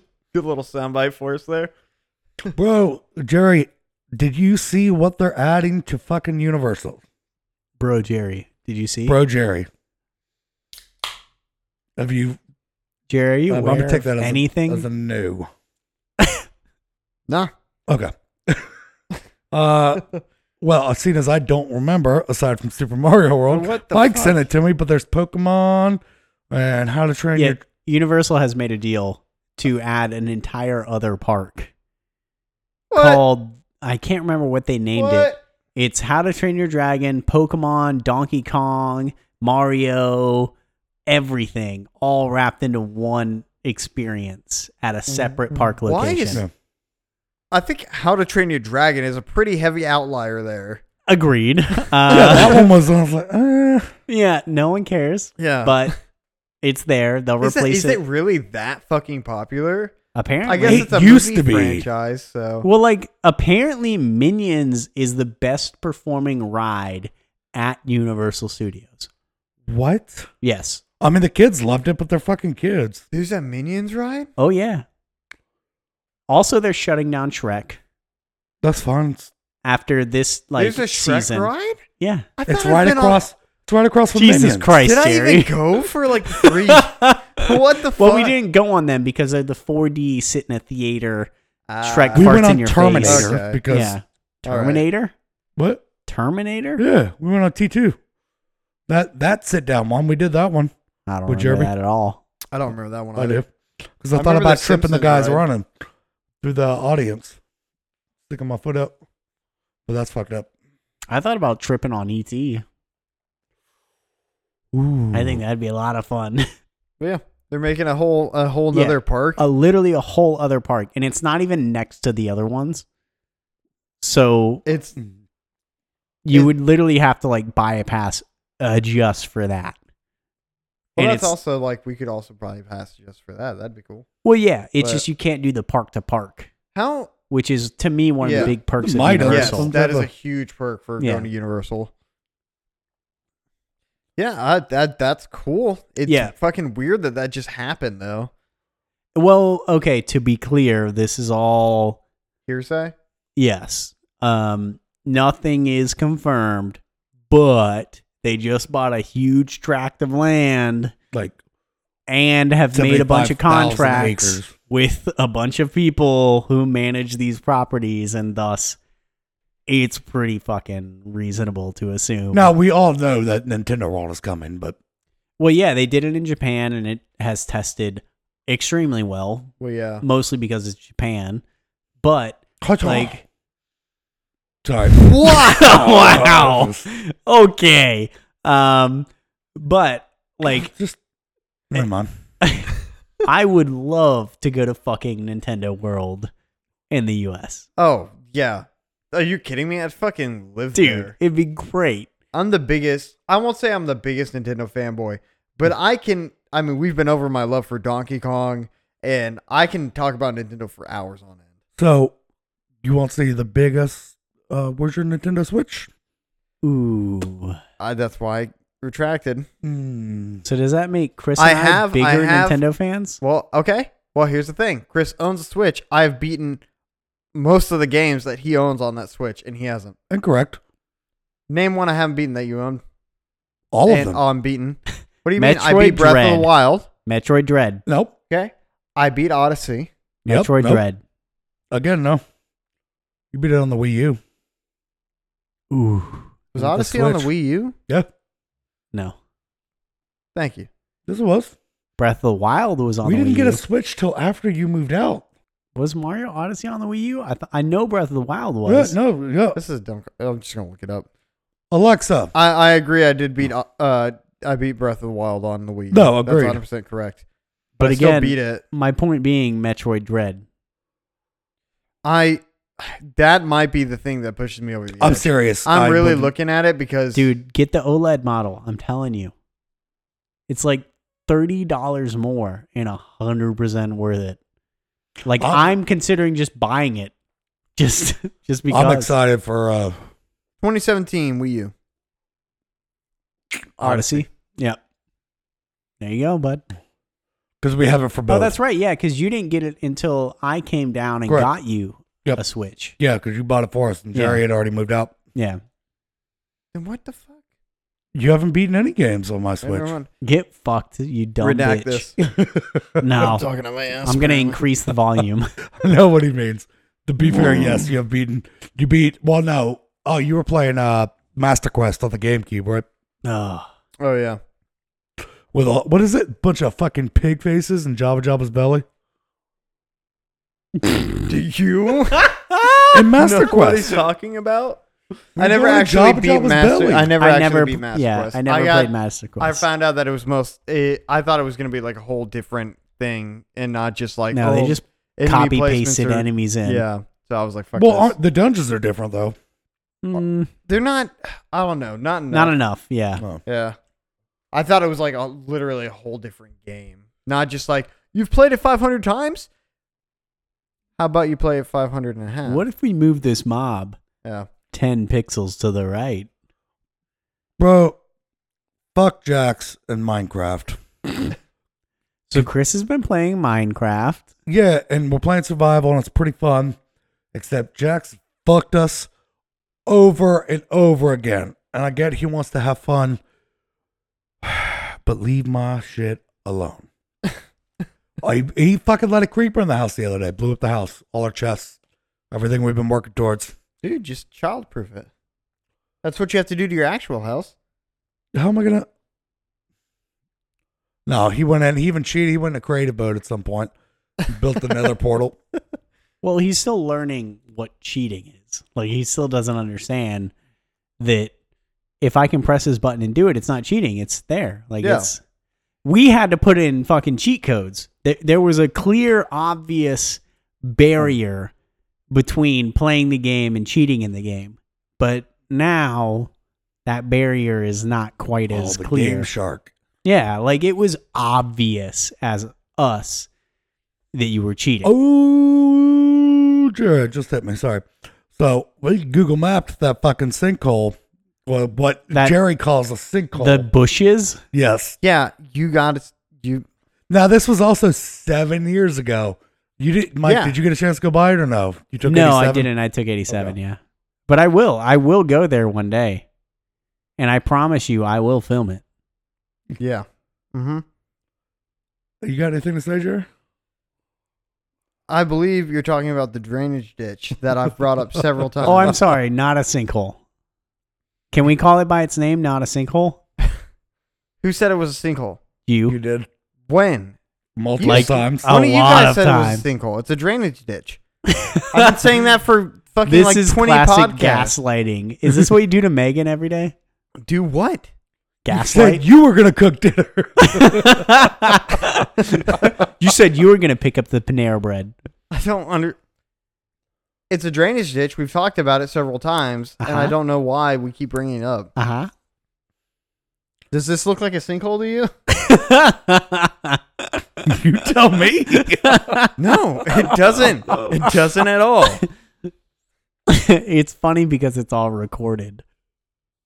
Good little soundbite for us there. Bro, Jerry, did you see what they're adding to fucking Universal? Bro, Jerry, did you see? Bro Jerry. Have you Jerry, are you I'm aware Uh, gonna take of that as a- anything? as a no. Nah. Okay. uh, well, seeing as I don't remember, aside from Super Mario World, What the Mike fuck? sent it to me, but there's Pokemon and How to Train Yeah, Your. Universal has made a deal to add an entire other park What? called I can't remember what they named it. What? It's How to Train Your Dragon, Pokemon, Donkey Kong, Mario, everything all wrapped into one experience at a separate park Mm-hmm. Why location. is- I think How to Train Your Dragon is a pretty heavy outlier there. Agreed. yeah, that Uh, one was. I was like, eh. yeah, no one cares, Yeah. but it's there. They'll is, that, replace is it really that fucking popular? Apparently, I guess It it's a used movie to be. franchise, so Well, like apparently Minions is the best performing ride at Universal Studios. What? Yes. I mean, the kids loved it, but they're fucking kids. there's a Minions ride. Oh yeah. Also they're shutting down Shrek That's fun. It's, after this like there's a Shrek season. ride. Yeah. I it's thought I've right been on- across. It's right across from Jesus Minions. Christ, Did I Jerry. even go for like three? Ah, what the fuck? well, we didn't go on them because they're the 4D sitting at theater Ah. Shrek We Farts went in on your face. Terminator Okay. because yeah. All right. Terminator? what? Terminator? Yeah, we went on T two. That that sit down one. We did that one. I don't With remember Jeremy? that at all. I don't remember that one. I either. do. Because I, I thought remember about the tripping the Simpsons, guys right? running through the audience, sticking my foot up. But that's fucked up. I thought about tripping on E ET. Ooh. I think Hmm. that'd be a lot of fun. But yeah, they're making a whole a whole Yeah. Oh. nother park. a literally a whole other park and it's not even next to the other ones so it's you It- would literally have to like buy a pass uh, just for that well, And that's it's- also like we could also probably pass just for that. That'd be cool. well yeah it's But- just you can't do the park to park How? which is to me one of Yeah. the big perks of Might have. Yes, universal Universal. that is a huge perk for Yeah. going to Universal. Yeah, I, that that's cool. It's Yeah. fucking weird that that just happened though. well okay to be clear this is all Hearsay. yes um nothing is confirmed but they just bought a huge tract of land like and have made a bunch of 75,000 contracts acres. with a bunch of people who manage these properties and thus it's pretty fucking reasonable to assume. now we all know that Nintendo World is coming, but Well, yeah, they did it in Japan and it has tested extremely well, Well, yeah. mostly because it's Japan. But Oh. like sorry, Oh, Oh, wow. okay. Um but like eh. just never mind. I would love to go to fucking Nintendo World in the US. Oh yeah. Are you kidding me? I fucking live Dude, there. it'd be great. I'm the biggest. I won't say I'm the biggest Nintendo fanboy, Mm. but I can. I mean, we've been over my love for Donkey Kong, and I can talk about Nintendo for hours on end. So you won't see the biggest. Uh, where's your Nintendo Switch? Ooh. I, that's why I retracted. Hmm. So does that make Chris I and I have- I bigger have- Nintendo fans? Well, okay. Well, here's the thing. Chris owns a Switch. I've beaten most of the games that he owns on that Switch, and he hasn't. Incorrect. Name one I haven't beaten that you own. All of and them. Oh, I'm beaten. What do you mean? I Metroid beat Breath of Dread. the Wild. Metroid Dread. nope. Okay. I beat Odyssey. Yep, Metroid nope. Dread. Again, no. You beat it on the Wii U. Ooh. With Was the Odyssey on the Switch. Wii U? Yeah, No. Thank you. this it was. Breath of the Wild was on we the didn't Wii get U. a Switch till after you moved out. Was Mario Odyssey on the Wii U? I, th- I know Breath of the Wild Yeah, was. no, yeah. This is dumb. I'm just gonna look it up. Alexa, I, I agree. I did beat. Uh, uh, I beat Breath of the Wild on the Wii. U. No, That's agreed. 100 percent correct. But I again- still beat it. My point being Metroid Dread. I. That might be the thing that pushes me over the edge. I'm serious. I'm I really wouldn't- looking at it because, Dude, get the OLED model. I'm telling you. It's like $30 more and 100% worth it. Like I'm- I'm considering just buying it. Just just because I'm excited for uh, 2017 Wii U. Odyssey. Yep. There you go, bud. because we have it for both. Oh, that's right. Yeah, because you didn't get it until I came down and Correct. got you Yep. a Switch. Yeah, because you bought it for us, and Jerry Yeah. had already moved out. Yeah. Then what the fuck? You haven't beaten any games on my Never Switch. mind. Get fucked, you dumb Redact bitch. this. No, Talking to my ass. I'm gonna apparently. increase the volume. I know what he means. To be fair, yes, you have beaten. You beat. Well, no. Oh, you were playing uh Master Quest on the GameCube, right? Oh, Oh yeah. With all, what is it? Bunch of fucking pig faces and Jabba Jabba's belly. Do you? And Master know what he's Quest. talking about? You're I never going actually Jabba beat Jabba's Master. belly. I never I actually never, beat Master yeah, Quest. I never got, played Master Quest. I found out that it was most. It, I thought it was going to be like a whole different thing and not just like no, oh, they just enemy copy placements pasted are- enemies in. Yeah. So I was like, fuck Well, this. aren't, the dungeons are different though. Mm, They're not. I don't know. Not enough. not enough. Yeah, Oh. Yeah. I thought it was like a, literally a whole different game. Not just like, you've played it 500 times? How about you play it 500 and a half? What if we move this mob Yeah. 10 pixels to the right? Bro, fuck Jax and Minecraft. So Chris has been playing Minecraft. Yeah, and we're playing survival and it's pretty fun. Except Jax fucked us over and over again. And I get he wants to have fun, but leave my shit alone. I, he fucking let a creeper in the house the other day, blew up the house, all our chests, everything we've been working towards. Dude, just childproof it. That's what you have to do to your actual house. How am I gonna? No, he went in. He even cheated. He went in a creative mode at some point, built another portal. Well, he's still learning what cheating is. Like he still doesn't understand that if I can press his button and do it, it's not cheating. It's there. Like Yeah. it's we had to put in fucking cheat codes. There, there was a clear, obvious barrier between playing the game and cheating in the game. But now that barrier is not quite Oh, as the clear. Game Shark. Yeah, like it was obvious as us that you were cheating. Oh, Jared just hit me. Sorry. So we Google mapped that fucking sinkhole. Well, what That- Jerry calls a sinkhole. the bushes. yes. Yeah, you got to. You, Now this was also seven years ago. You did, Mike? Yeah. Did you get a chance to go by it or no? You took no, I 87? didn't. I took 87, Okay. yeah. But I will. I will go there one day. And I promise you, I will film it. yeah. Mm-hmm. You got anything to say, Jerry? I believe you're talking about the drainage ditch that I've brought up several times. Oh, I'm sorry. Not a sinkhole. Can we call it by its name? Not a sinkhole? Who said it was a sinkhole? You You. did When? multiple Like- uh, times. A One of you lot guys of said time. it was a sinkhole. It's a drainage ditch. I've been saying that for fucking This like is 20 classic podcasts. gaslighting. Is this what you do to Megan every day? Do what? You said Gaslight? you were gonna cook dinner. you said you were going to pick up the Panera bread. I don't under. It's a drainage ditch. We've talked about it several times, and I Uh-huh. don't know why we keep bringing it up. Uh huh. Does this look like a sinkhole to you? you tell me. No, it doesn't. It doesn't at all. it's funny because it's all recorded.